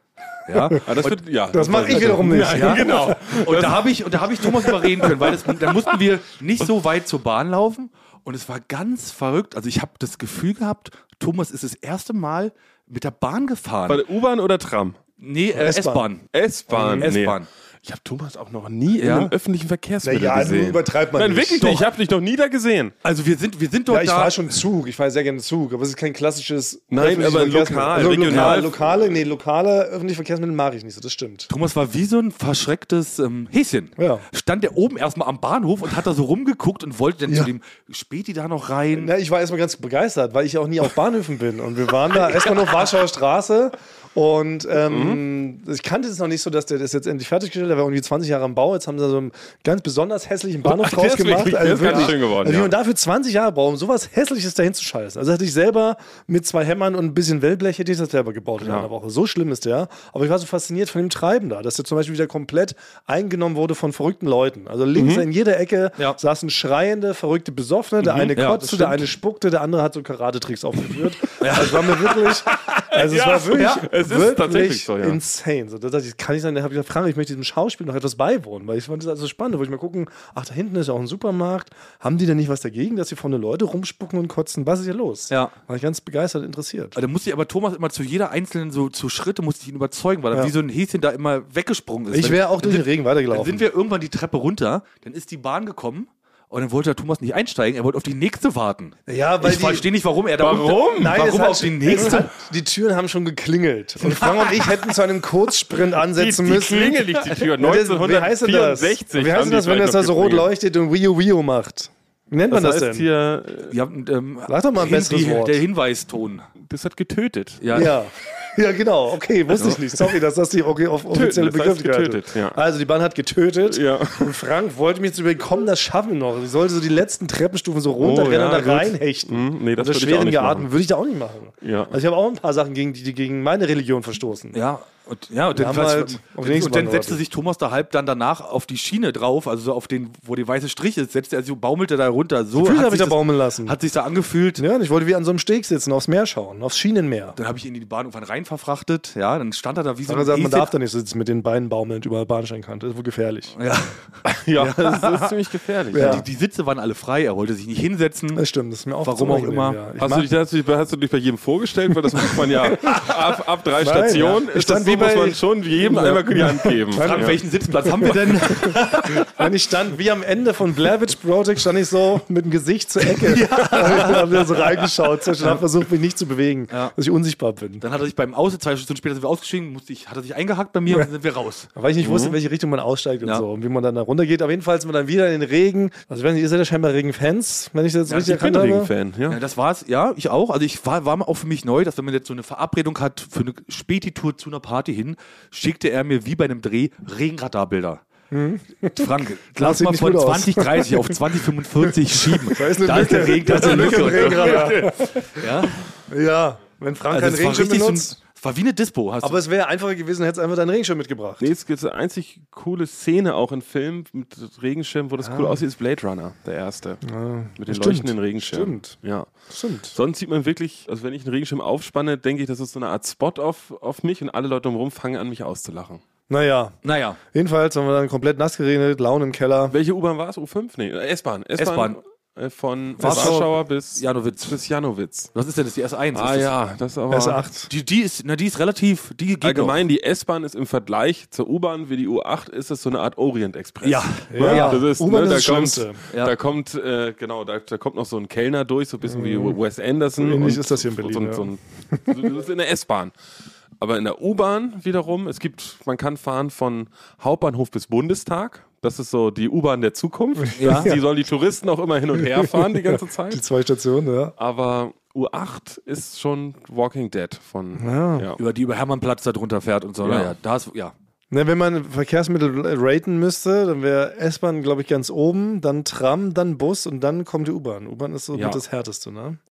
Ja, Ah, das wird, ja. Das mache ich wiederum nicht. Ja, genau. Und da habe ich, und da hab ich Thomas überreden können, weil das, da mussten wir nicht so weit zur Bahn laufen. Und es war ganz verrückt. Also ich habe das Gefühl gehabt, Thomas ist das erste Mal mit der Bahn gefahren. Bei der U-Bahn oder Tram? nee, äh, S-Bahn. S-Bahn. S-Bahn. S-Bahn. Ich habe Thomas auch noch nie Ja. in einem öffentlichen Verkehrsmittel gesehen. übertreibt man Nein, wirklich Doch. nicht. Ich habe dich noch nie da gesehen. Also wir sind, wir sind dort Ja, ich da. fahre schon Zug, ich fahre sehr gerne Zug, aber es ist kein klassisches. Nein, öffentliches aber ein Verkehrsmittel. lokal, also, regional. lokal. Lokale, nee, lokale öffentliche Verkehrsmittel mag ich nicht so, das stimmt. Thomas war wie so ein verschrecktes ähm, Häschen. Ja. Stand der oben erstmal am Bahnhof und hat da so rumgeguckt und wollte dann Ja. zu dem Späti da noch rein. Na, ich war erstmal ganz begeistert, weil ich auch nie auf Bahnhöfen bin. Und wir waren da erstmal nur auf Warschauer Straße Und ähm, Mhm. ich kannte es noch nicht so, dass der das jetzt endlich fertiggestellt hat. Der war irgendwie 20 Jahre im Bau. Jetzt haben sie so einen ganz besonders hässlichen Bahnhof der draus ist gemacht. wirklich- der ist ganz schön geworden, Also, wie ja. man dafür 20 Jahre braucht, um sowas Hässliches dahin zu scheißen. Also hätte ich selber mit zwei Hämmern und ein bisschen Wellblech hätte ich das selber gebaut in einer Woche. So schlimm ist der. Aber ich war so fasziniert von dem Treiben da, dass der zum Beispiel wieder komplett eingenommen wurde von verrückten Leuten. Also links Mhm. in jeder Ecke Ja. saßen schreiende, verrückte Besoffene. Der eine Ja, kotzte, das der eine spuckte, der andere hat so Karate-Tricks aufgeführt. Also es war mir wirklich, also es Ja, war wirklich, ja, es ist wirklich tatsächlich so, ja. insane. So, da dachte ich, das kann ich sein, da habe ich gefragt, ich möchte diesem Schauspiel noch etwas beiwohnen, weil ich fand das alles so spannend. Da wollte ich mal gucken, ach, da hinten ist ja auch ein Supermarkt. Haben die denn nicht was dagegen, dass hier vorne Leute rumspucken und kotzen? Was ist hier los? Ja. War ich ganz begeistert interessiert. Aber Also Da musste ich aber Thomas immer zu jeder einzelnen so zu Schritte musste ich ihn überzeugen, weil er wie so ein Häschen da immer weggesprungen ist. Ich Wenn- wäre auch durch den Regen Dann weitergelaufen. Also, sind wir irgendwann die Treppe runter, dann ist die Bahn gekommen und dann wollte der Thomas nicht einsteigen, er wollte auf die nächste warten. Ja, weil ich die- verstehe nicht, warum er da Warum? Nein, warum es hat, auf die es nächste? Hat, die Türen haben schon geklingelt. Und Frank und ich hätten zu einem Kurzsprint ansetzen müssen. Klingel nicht die Ja, Tür. das- Wie heißt denn das? 1964. Wie heißt denn das, wenn das da so rot leuchtet und Wio Wio macht? Wie nennt man Das das, heißt denn? hier, äh, Ja, und, ähm, Sag doch mal ein Hin- besseres die- Wort. Der Hinweiston. das hat getötet. Ja. Ja. Ja, genau. Okay, wusste ich nicht. Sorry, dass das die okay, auf offizielle das heißt Begrifflichkeit Also. getötet, ist. ja. Also, die Bahn hat getötet. Ja. Und Frank wollte mich jetzt überkommen, das schaffen wir noch. Ich sollte so die letzten Treppenstufen so runterrennen Oh, ja, und da gut. reinhechten. Hm, nee, Unter das würde ich auch schweren nicht Geatmen machen. würde ich da auch nicht machen. Ja. Also, ich habe auch ein paar Sachen, gegen die, die gegen meine Religion verstoßen. Ja, und, ja, und dann, haben halt was- auf die nächste und dann Bahn setzte gewartet. sich Thomas da halb dann danach auf die Schiene drauf, also so auf den, wo der weiße Strich ist, setzte er sich, baumelte da runter. So Füße habe sich ich da das- baumeln lassen. Hat sich da angefühlt. ja, und ich wollte wie an so einem Steg sitzen, aufs Meer schauen, aufs Schienenmeer. Dann habe ich ihn in die Bahn irgendwann rein verfrachtet. Ja, dann stand er da wie so Sarah sagt, man Häschen. darf da nicht sitzen mit den Beinen baumelnd über Bahnsteinkante. Das ist wohl gefährlich. Ja. Ja, das ist ziemlich gefährlich. Ja. Die, die Sitze waren alle frei, er wollte sich nicht hinsetzen. Das stimmt, das ist mir auch Warum auch unangenehm, immer. Ja. Ich Hast mag- du, dich, hast, du dich, hast du dich bei jedem vorgestellt? Weil das muss man ja ab, ab drei Nein, Stationen. ja. Ich Ist das stand so, wie muss bei- man schon jedem einmal die Hand geben. Frank, Ja. welchen Sitzplatz haben wir denn? Wenn ich stand, wie am Ende von Blavich Project, stand ich so mit dem Gesicht zur Ecke. ja. Und hab da so reingeschaut und hab versucht, mich nicht zu bewegen, dass ich unsichtbar bin. Dann hat er sich beim Aus, zwei Stunden später sind wir ausgestiegen, musste ich, hat er sich eingehackt bei mir und dann sind wir raus. Weil ich nicht wusste, in welche Richtung man aussteigt und Mhm. Ja. so und wie man dann da runtergeht. Auf jeden Fall sind wir dann wieder in den Regen. Also, wenn ihr seid ja scheinbar Regenfans, wenn ich das jetzt richtig ich bin erkannt habe. Regenfan. Ja. Ja, das war's, ja, ich auch. Also ich war, war auch für mich neu, dass wenn man jetzt so eine Verabredung hat für eine Späti-Tour zu einer Party hin, schickte er mir wie bei einem Dreh Regenradarbilder. Frank, lass sieht mal nicht von gut aus. 2030 auf 2045 schieben. Da ist eine, Regen, da ist eine Glück im Lücke. Regenradar. Ja? Ja, wenn Frank Also keinen es war Regenschirm richtig so ein, benutzt. es war wie eine Dispo. Hast aber es wäre einfacher gewesen, hättest einfach deinen Regenschirm mitgebracht. Nee, es gibt eine einzig coole Szene auch im Film mit Regenschirm, wo das cool aussieht, ist Blade Runner, der erste. mit den leuchtenden Regenschirmen. Stimmt. Ja. Stimmt. Sonst sieht man wirklich, also wenn ich einen Regenschirm aufspanne, denke ich, das ist so eine Art Spot auf, auf mich und alle Leute drumherum fangen an, mich auszulachen. Naja, du, naja, jedenfalls haben wir dann komplett nass geredet, Laune im Keller. Welche U-Bahn war es? U5? Nee, äh, S-Bahn. S-Bahn. äh, Von Warschau- Warschauer bis Janowitz. Bis Janowitz. was ist denn das? Die S1? Ah ist das, ja, das ist aber. S8. Die, die ist, na, die ist relativ, die geht noch. Allgemein, die S-Bahn ist im Vergleich zur U-Bahn wie die U8 ist es so eine Art Orient-Express. Ja. Ne? Ja. Das ist, U-Bahn ne, ist da, das kommt, Schlimmste. Ja. da kommt, äh, genau, da, da kommt noch so ein Kellner durch, so ein bisschen wie Wes Anderson. Mhm. So ähnlich ist das hier in So, Berlin, ein- so, ein- so, das ist in der S-Bahn. Aber in der U-Bahn wiederum, es gibt, man kann fahren von Hauptbahnhof bis Bundestag. Das ist so die U-Bahn der Zukunft. Ja. Die sollen die Touristen auch immer hin und her fahren die ganze Zeit. Die zwei Stationen, ja. Aber U8 ist schon Walking Dead von. Ah. Ja. Über die über Hermannplatz da drunter fährt und so. Ja. Ja. Ja, das, ja. Ne, wenn man Verkehrsmittel raten müsste, dann wäre S-Bahn, glaube ich, ganz oben, dann Tram, dann Bus und dann kommt die U-Bahn. U-Bahn ist so Ja. mit das Härteste, ne?